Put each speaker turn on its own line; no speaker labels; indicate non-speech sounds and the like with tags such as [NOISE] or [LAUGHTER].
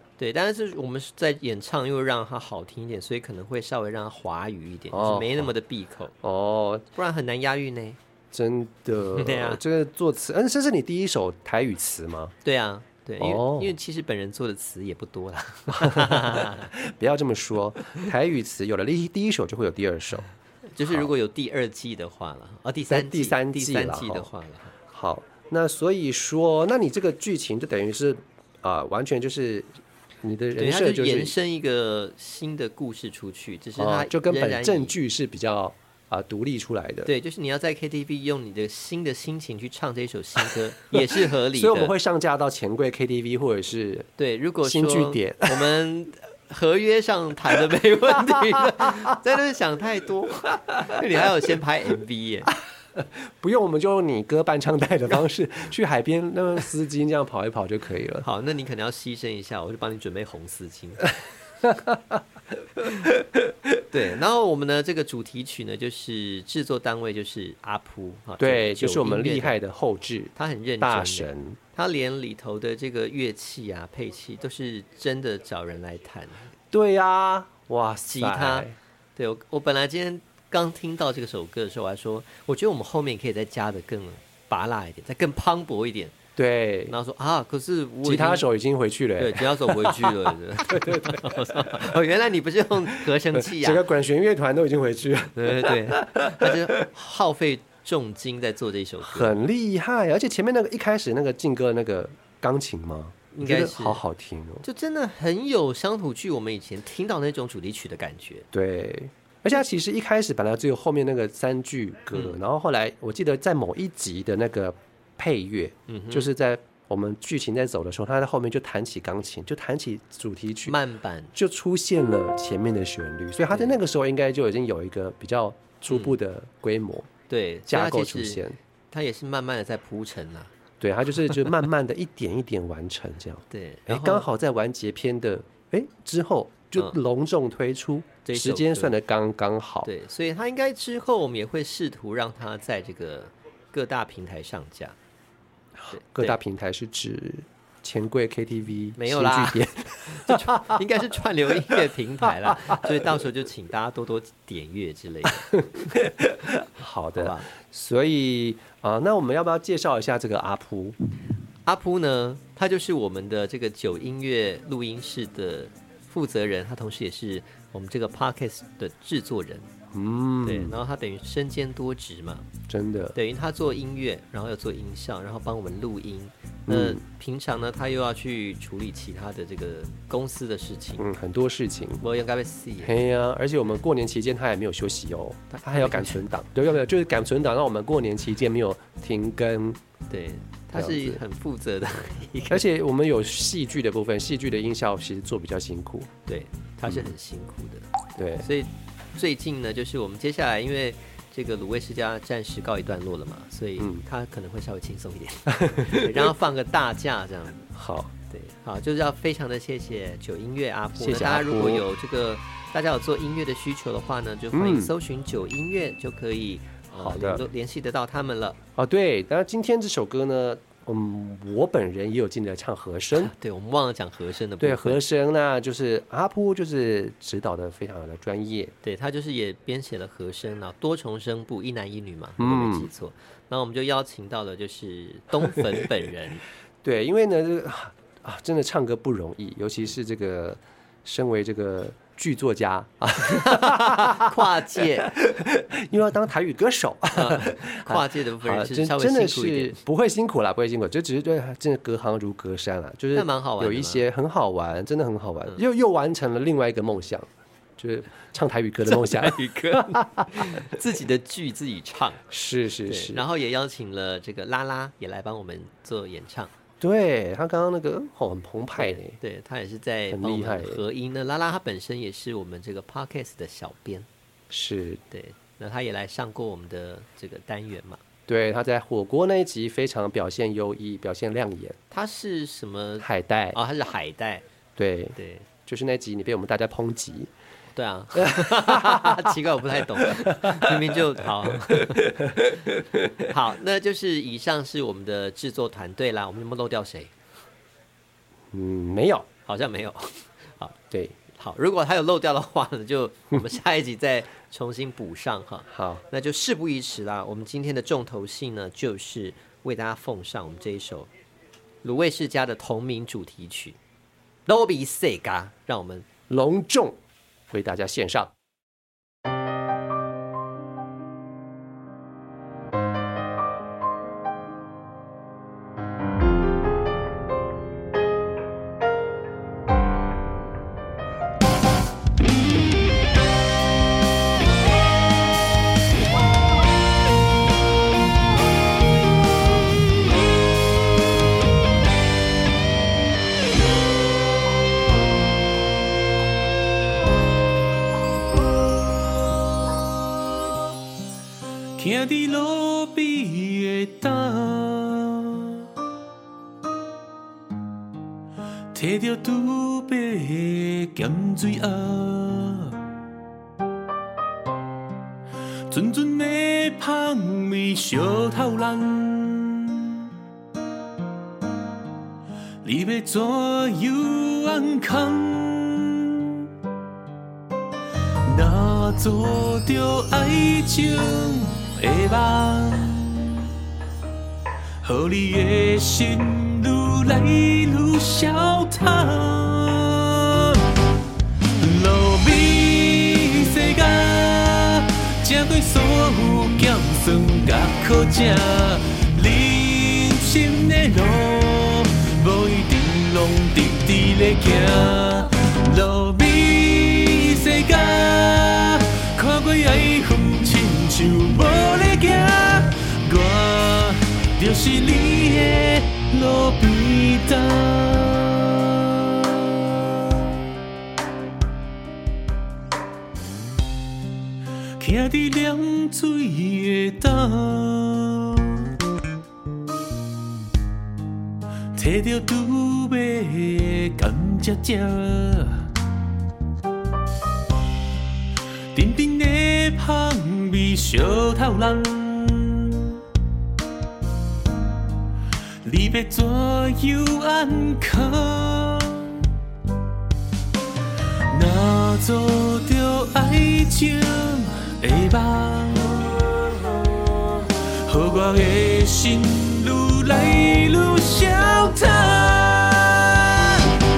对，但是我们是在演唱又让它好听一点，所以可能会稍微让它华语一点，
哦
就是没那么的闭口，
哦，
不然很难押韵呢。
真的，
对啊
这个作词，嗯，这是你第一首台语词 [LAUGHS] 吗？
对啊，对，因为、
哦
因为其实本人做的词也不多啦，
不要这么说，台语词有了第一第一首就会有第二首。
就是如果有第二季的话了，哦，第三季
哎第三
第
季
三
啦哦
季
吼
的话了，
好，那所以说，那你这个剧情就等于是啊、完全就是你的
对，
人
它
设
就延
是
伸一个新的故事出去，只是
啊、
它
就跟
仍然
本
以
正剧是比较啊、独立出来的。
对，就是你要在 KTV 用你的新的心情去唱这首新歌，也是合理的。
[LAUGHS] 所以我们会上架到钱柜 KTV 或者是
对，如果
新据
说
点
我们合约上谈的没问题的，在那边想太多，因为你还有先拍 MV 耶，
不用，我们就用你歌伴唱带的方式 [LAUGHS] 去海边，那么司机这样跑一跑就可以了。
好，那你可能要牺牲一下，我就帮你准备红丝巾。对，然后我们的这个主题曲呢，就是制作单位就是阿扑啊，
对，
九
就是我们
九音乐
厉
的，
害的后置
他很认真的
大神。
他连里头的这个乐器啊、配器都是真的找人来弹。
对呀、哇塞，
吉他对我，我本来今天刚听到这个首歌的时候，我还说，我觉得我们后面可以再加的更拔辣一点，再更磅礴一点。
对，
然后说啊，可是我已经
吉他手已经回去了、
对吉他手回去了，
[LAUGHS]
[LAUGHS] 对对对。我说哦，原来你不是用合成器呀、
整个管弦乐团都已经回去了，
对对对，他就耗费重金在做这一首歌。
很厉害。啊而且前面那个一开始那个劲歌那个钢琴吗？
应该是
我觉得好好听哦。
就真的很有乡土剧我们以前听到那种主题曲的感觉，
对，而且它其实一开始本来只有后面那个三句歌，
嗯
然后后来我记得在某一集的那个配乐，
嗯
就是在我们剧情在走的时候，他在后面就弹起钢琴，就弹起主题曲，
慢版
就出现了前面的旋律，所以他在那个时候应该就已经有一个比较初步的规模、
对
架构，
所
出
以它其实
现。
它也是慢慢的在铺陈啦、
对，他就是就慢慢的一点一点完成这样。
对，
哎
然，后
刚好在完结篇的哎之后就
嗯
隆重推出，
这一首
时间
歌
算的刚刚好。
对，所以他应该之后我们也会试图让他在这个各大平台上架。对
各大
对
平台是指钱柜 KTV
没有啦
新据点
应该是串流音乐平台
[LAUGHS]
啦，所以到时候就请大家多多点阅之类的，
好
[LAUGHS] 好
[LAUGHS] 的，
吧？
所以啊、呃那我们要不要介绍一下这个阿扑？
阿扑呢，他就是我们的这个九音乐录音室的负责人，他同时也是我们这个 podcast 的制作人。
嗯，
对，然后他等于身兼多职嘛，
真的，
等于他做音乐，然后又做音效，然后帮我们录音。那
嗯
平常呢，他又要去处理其他的这个公司的事情。
嗯，很多事情。
我应该被死耶。
嘿呀、而且我们过年期间他也没有休息哦，他还要赶存档，对，要不要？就是赶存档，让我们过年期间没有停更。
对，他
这样
是
子
很负责
[LAUGHS]
的，
而且我们有戏剧的部分，戏剧的音效其实做比较辛苦。
对，他是很辛苦的。
对，
所以最近呢，就是我们接下来因为。这个卤味世家暂时告一段落了嘛，所以
嗯
他可能会稍微轻松一
[LAUGHS]
点，对然后放个大假这样子。
好，
对，好，就是要非常的谢谢九音乐阿婆。
谢谢
那大家
阿婆
如果有这个，大家有做音乐的需求的话呢，就欢迎
嗯
搜寻九音乐，就可以、呃、
好的
联络联系得到他们了。
哦对，那今天这首歌呢，嗯，我本人也有进来唱和声。
啊对，我们忘了讲和声的部分。
对和声呢，就是阿扑就是指导的非常的专业，
对他就是也编写了和声啊，多重声部，一男一女嘛，
嗯
我没记错。然后我们就邀请到了就是东粉本人
对，因为呢，这个啊啊，真的唱歌不容易，尤其是这个身为这个剧作家啊，
跨界，
又要当台语歌手，
跨界的部
[LAUGHS]
分
啊，
是
真
稍
真的
微辛苦一 [LAUGHS]
是
点。
不会辛苦啦，不会辛苦，就只是对，真的隔行如隔山啦，就是
那蛮好玩的嗯
有一些很好玩，真的很好玩，又又完成了另外一个梦想，就是唱台语歌的
[LAUGHS]
梦想，
一个自己的剧自己唱，
是是
对
是，
然后也邀请了这个拉拉也来帮我们做演唱，
对他刚刚那个哦很澎湃呢，
对他也是在
很
帮我
厉害
们合音。那拉拉她本身也是我们这个 podcast 的小编，
是
对，那她也来上过我们的这个单元嘛。
对他在火锅那一集非常表现优异，表现亮眼，
她是什么？
海带
哦，她是海带，
对，
对
就是那集你被我们大家抨击，
对
[LAUGHS]
啊， [LAUGHS] 奇怪，我不太懂，明明就好好，那就是以上是我们的制作团队啦，我们有没有漏掉谁？
嗯，没有，
好像没有。
对，
好，如果他有漏掉的话呢，就我们下一集再重新补上哈。
好，
那就事不宜迟啦，我们今天的重头戏呢，就是为大家奉上我们这一首鲁卫世家的同名主题曲《Lobby Sega》，让我们
隆重为大家献上。
行伫路边的担，摕着拄白的咸水鸭，阵阵的香味烧透咱。你要怎样扛？若做着爱情的梦，予你的心愈来愈消沉。路美世界，正对所有减酸甲苦涩，人生的路无一定拢直直咧行。路美世界，看过爱恨亲像无咧行，我就是你的路边摊。徛伫凉水的东，摕着拄买的甘蔗汁，阵阵的香味烧透人。你要怎样安康？若做着爱情的梦，予我的心愈来愈消沉。